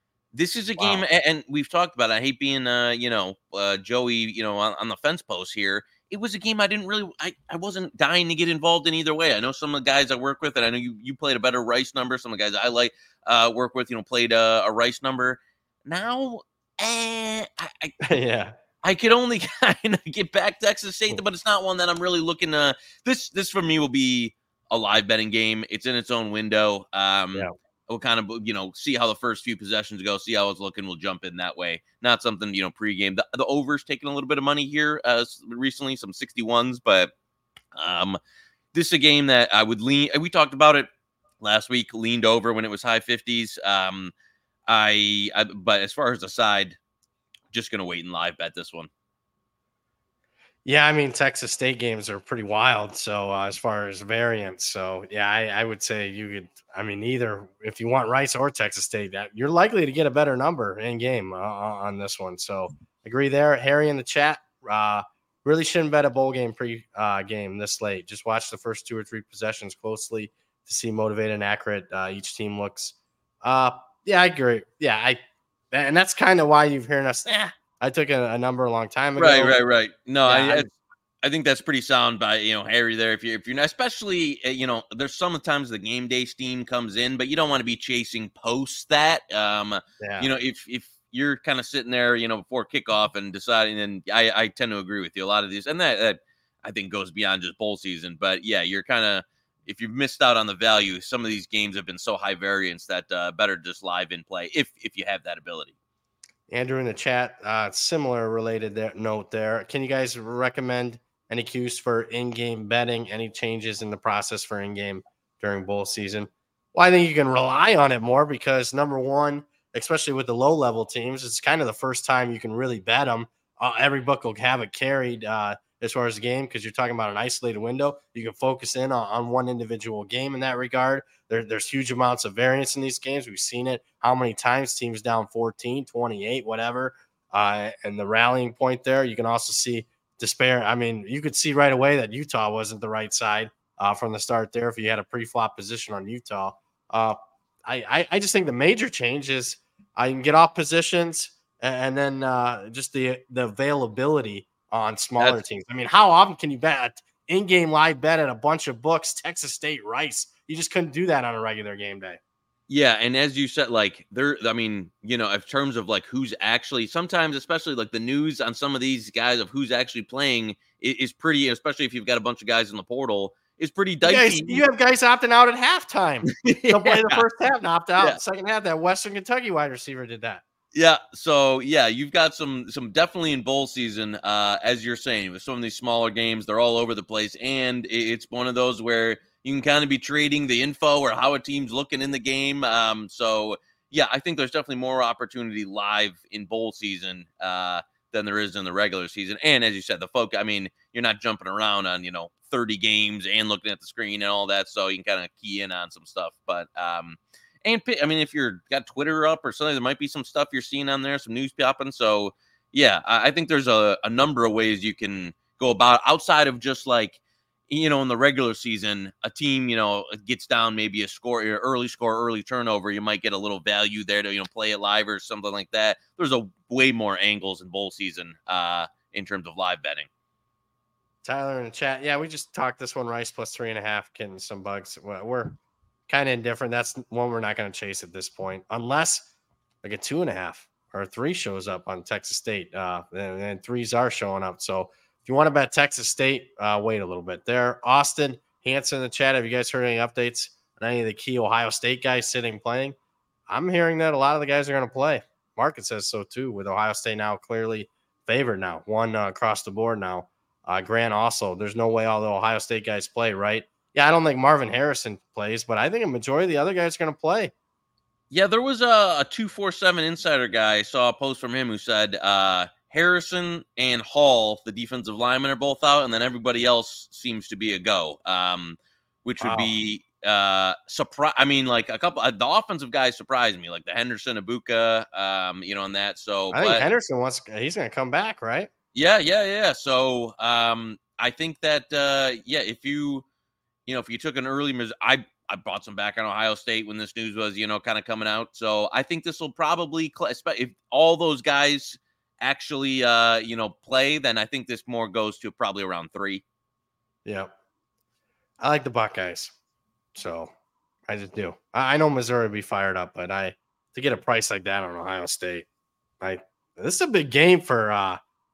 this is a game Wow. a- and we've talked about it. I hate being uh you know uh Joey, you know, on, on the fence post here. It was a game I didn't really I, I wasn't dying to get involved in either way. I know some of the guys I work with, and I know you you played a better rice number. Some of the guys I like uh, work with, you know, played a, a rice number. Now, eh, I, I, yeah. I could only kind of get back Texas State, but it's not one that I'm really looking to. This this for me will be a live betting game. It's in its own window. Um, Yeah. We'll kind of you know see how the first few possessions go, see how it's looking. We'll jump in that way. Not something you know pregame. The, the overs taking a little bit of money here uh, recently, some 61s, but um, this is a game that I would lean. We talked about it last week. Leaned over when it was high 50s. Um, I, I but as far as the side, just gonna wait and live bet this one. Yeah, I mean Texas State games are pretty wild. So uh, as far as variance, so yeah, I, I would say you could. I mean, either if you want Rice or Texas State, that you're likely to get a better number in game uh, on this one. So agree there. Harry in the chat. Uh, really shouldn't bet a bowl game pre uh, game this late. Just watch the first two or three possessions closely to see motivated and accurate uh, each team looks. Uh, yeah, I agree. Yeah, I and that's kind of why you've heard us. Yeah, I took a, a number a long time ago. Right, right, right. No, Yeah, I, I- think that's pretty sound by you know Harry there. If you're, if you're not, especially uh, you know, there's sometimes the game day steam comes in, but you don't want to be chasing post that. Um, Yeah. you know, if if you're kind of sitting there, you know, before kickoff and deciding, and I I tend to agree with you. A lot of these, and that that I think goes beyond just bowl season. But yeah, you're kind of if you've missed out on the value, some of these games have been so high variance that uh, better just live in play if if you have that ability. Andrew in the chat, uh, similar related there, note there. Can you guys recommend any cues for in-game betting? Any changes in the process for in-game during bowl season? Well, I think you can rely on it more because number one, especially with the low-level teams, it's kind of the first time you can really bet them. Uh, every book will have it carried uh, as far as the game because you're talking about an isolated window. You can focus in on, on one individual game in that regard. There, there's huge amounts of variance in these games. We've seen it how many times teams down 14, 28, whatever. uh, and the rallying point there. You can also see despair. I mean, you could see right away that Utah wasn't the right side uh, from the start there. If you had a pre-flop position on Utah, uh, I, I, I just think the major change is I can get off positions and, then uh, just the the availability on smaller That's, teams. I mean, how often can you bet in-game live bet at a bunch of books? Texas State, Rice. You just couldn't do that on a regular game day. Yeah, and as you said, like there, I mean, you know, in terms of like who's actually, sometimes, especially like the news on some of these guys of who's actually playing is pretty, especially if you've got a bunch of guys in the portal, is pretty dicey. You, guys, you have guys opting out at halftime. yeah. They'll play the first half and opt out. Yeah. Second half, that Western Kentucky wide receiver did that. Yeah, so yeah, you've got some some definitely in bowl season, uh, as you're saying, with some of these smaller games, they're all over the place, and it's one of those where you can kind of be trading the info or how a team's looking in the game. Um, so yeah, I think there's definitely more opportunity live in bowl season uh, than there is in the regular season. And as you said, the folk, I mean, you're not jumping around on you know 30 games and looking at the screen and all that, so you can kind of key in on some stuff. But um, and I mean, if you're got Twitter up or something, there might be some stuff you're seeing on there, some news popping. So yeah, I, think there's a, a number of ways you can go about outside of just like you know, in the regular season, a team, you know, gets down maybe a score, early score, early turnover, you might get a little value there to, you know, play it live or something like that. There's a way more angles in bowl season uh, in terms of live betting. Tyler in the chat. Yeah, we just talked this one Rice plus three and a half, getting some bugs. We're kind of indifferent. That's one we're not going to chase at this point, unless like a two and a half or three shows up on Texas State. Uh, and, and threes are showing up. So if you want to bet Texas State, uh, wait a little bit there. Austin Hanson in the chat. Have you guys heard any updates on any of the key Ohio State guys sitting playing? I'm hearing that a lot of the guys are going to play. Market says so too, with Ohio State now clearly favored now, one uh, across the board now. Uh, Grant also, there's no way all the Ohio State guys play, right? Yeah, I don't think Marvin Harrison plays, but I think a majority of the other guys are going to play. Yeah, there was a, a 247 insider guy. I saw a post from him who said uh, Harrison and Hall, the defensive linemen, are both out, and then everybody else seems to be a go. Um, which would wow. be uh surprise. I mean, like a couple. Uh, the offensive guys surprised me, like the Henderson, Egbuka um, you know, on that. So I think but, Henderson wants. He's going to come back, right? Yeah, yeah, yeah. So um, I think that uh, yeah, if you, you know, if you took an early, I I bought some back on Ohio State when this news was, you know, kind of coming out. So I think this will probably, if all those guys actually uh, you know, play, then I think this more goes to probably around three. Yeah. I like the Buckeyes. So I just do. I know Missouri will be fired up, but I to get a price like that on Ohio State, I this is a big game for uh